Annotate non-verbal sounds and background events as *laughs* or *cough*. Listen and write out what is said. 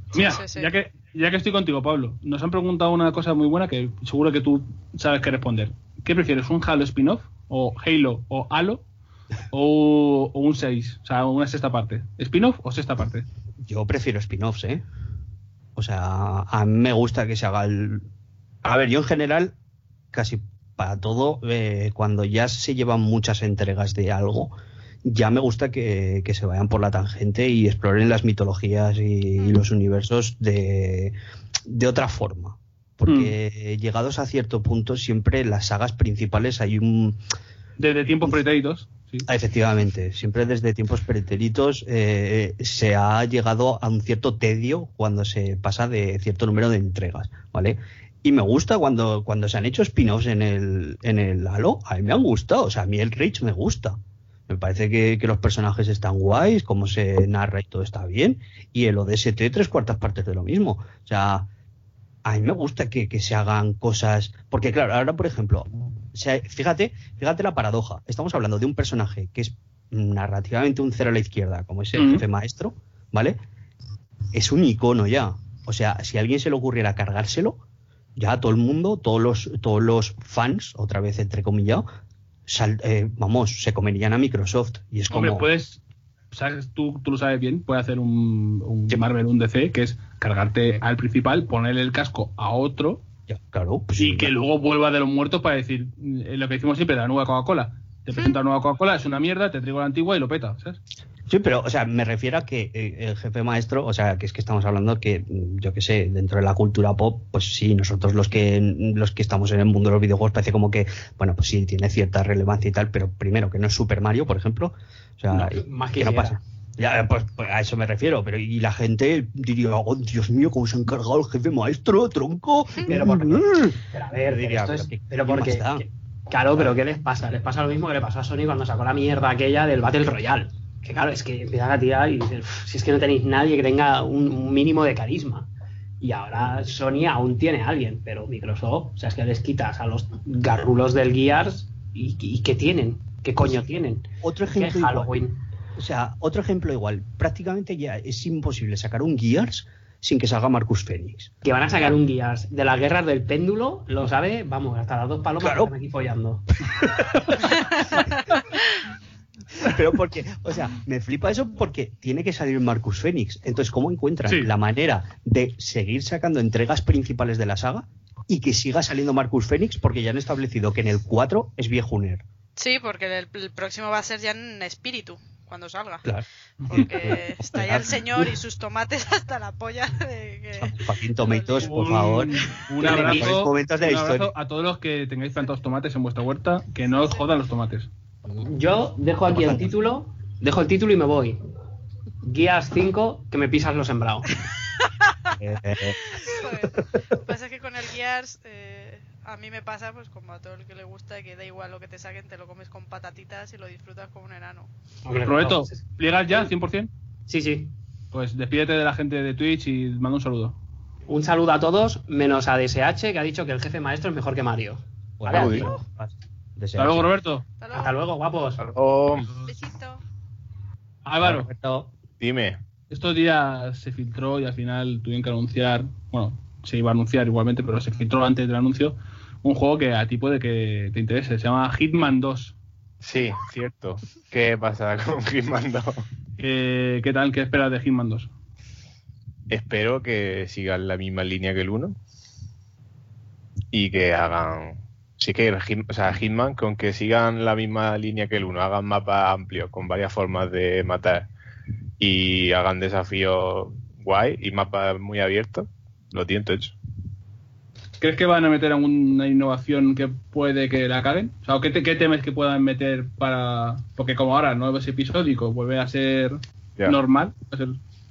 Mira, Sí, sí. Ya, que, ya que estoy contigo, Pablo, nos han preguntado una cosa muy buena que seguro que tú sabes qué responder. ¿Qué prefieres, un Halo spin-off? ¿O Halo o Halo? ¿O, un 6? O sea, una sexta parte. ¿Spin-off o sexta parte? Yo prefiero spin-offs, ¿eh? O sea, a mí me gusta que se haga el... A ver, yo en general, casi para todo, eh, cuando ya se llevan muchas entregas de algo, ya me gusta que, que se vayan por la tangente y exploren las mitologías y, y los universos de, de otra forma. Porque llegados a cierto punto, siempre en las sagas principales hay un... Desde tiempos pretéritos. Sí. Efectivamente, siempre desde tiempos pretéritos eh, se ha llegado a un cierto tedio cuando se pasa de cierto número de entregas, ¿vale? Y me gusta cuando, cuando se han hecho spin-offs en el, en el Halo, a mí me han gustado, o sea, a mí el Reach me gusta. Me parece que, que los personajes están guays, cómo se narra y todo está bien, y el ODST tres cuartas partes de lo mismo. O sea, a mí me gusta que, que se hagan cosas, porque claro, ahora por ejemplo, fíjate, fíjate la paradoja. Estamos hablando de un personaje que es narrativamente un cero a la izquierda, como es el jefe maestro, ¿vale? Es un icono ya. O sea, si a alguien se le ocurriera cargárselo, ya todo el mundo, todos los, todos los fans, otra vez entrecomillado, sal- eh, vamos, se comerían a Microsoft. Y es como. Hombre, puedes, sabes, tú, tú lo sabes bien, puedes hacer un, un Sí. Marvel, un DC, que es cargarte al principal, ponerle el casco a otro Ya, claro, pues y sí, que luego vuelva de los muertos para decir eh, lo que decimos siempre, la nueva Coca-Cola. Te presenta la nueva Coca-Cola, es una mierda, te traigo la antigua y lo peta, ¿sabes? Sí, pero, o sea, me refiero a que eh, el jefe maestro, o sea, que es que estamos hablando que, mm, yo qué sé, dentro de la cultura pop, pues sí, nosotros los que los que estamos en el mundo de los videojuegos parece como que, bueno, pues sí, tiene cierta relevancia y tal, pero primero, que no es Super Mario, por ejemplo, o sea, No, más que no pasa. Ya, pues, pues a eso me refiero, pero y la gente diría, oh, Dios mío, cómo se ha encargado el jefe maestro, tronco. Pero porque- Mm. Pero a ver, Diría, pero es- pero porque. que- claro, pero ¿qué les pasa? Les pasa lo mismo que le pasó a Sony cuando sacó la mierda aquella del Battle Royale. Que claro, es que empiezan a tirar y dicen, "Uf, si es que no tenéis nadie que tenga un, un mínimo de carisma. Y ahora Sony aún tiene a alguien, pero Microsoft, o sea, es que les quitas a los garrulos del Gears y, y ¿qué tienen? ¿Qué coño tienen? Otro ¿Qué ejemplo igual. Halloween? O sea, otro ejemplo igual. Prácticamente ya es imposible sacar un Gears sin que salga Marcus Phoenix. Que van a sacar un Gears de las guerras del péndulo, lo sabe, vamos, hasta las dos palomas Claro. que están aquí follando. *laughs* *laughs* Pero porque, o sea, me flipa eso porque tiene que salir Marcus Phoenix. Entonces, ¿cómo encuentran Sí. la manera de seguir sacando entregas principales de la saga y que siga saliendo Marcus Phoenix? Porque ya han establecido que en el 4 es viejuner. Sí, porque el, el próximo va a ser ya en espíritu, cuando salga. Claro. Porque *laughs* está ya el señor y sus tomates *laughs* hasta la polla de que... Tomatoes, por favor. Un, Que abrazo, mejores momentos de la un abrazo historia. a todos los que tengáis plantados tomates en vuestra huerta, que no os jodan los tomates. Yo dejo aquí el título, dejo el título y me voy. Guías 5, que me pisas lo sembrado. Eh, eh, Joder. *laughs* Pasa que con el Gears eh, a mí me pasa pues como a todo el que le gusta que da igual lo que te saquen, te lo comes con patatitas y lo disfrutas como un enano. Roberto, ¿pliegas ya 100%? Sí, sí. Pues despídete de la gente de Twitch y manda un saludo. Un saludo a todos, menos a DSH, que ha dicho que el jefe maestro es mejor que Mario. bueno, Vale, Uy. tío. Hasta luego, Roberto. Hasta luego. Hasta luego, guapos. Oh, Besito. Álvaro, Roberto. dime. estos días se filtró y al final tuvieron que anunciar, bueno, se iba a anunciar igualmente, pero se filtró antes del anuncio, un juego que a ti puede que te interese. Se llama Hitman 2. Sí, cierto. ¿Qué pasa con Hitman 2? ¿Qué, qué tal? ¿Qué esperas de Hitman 2? Espero que sigan la misma línea que el 1 y que hagan. Sí que Hit- o sea, Hitman, con que sigan la misma línea que el 1, hagan mapas amplios con varias formas de matar y hagan desafíos guay y mapas muy abiertos, lo tiento hecho. ¿Crees que van a meter alguna innovación que puede que la caguen? O sea, ¿qué, te- qué temes que puedan meter para...? Porque como ahora no es episódico, vuelve a ser normal, a ser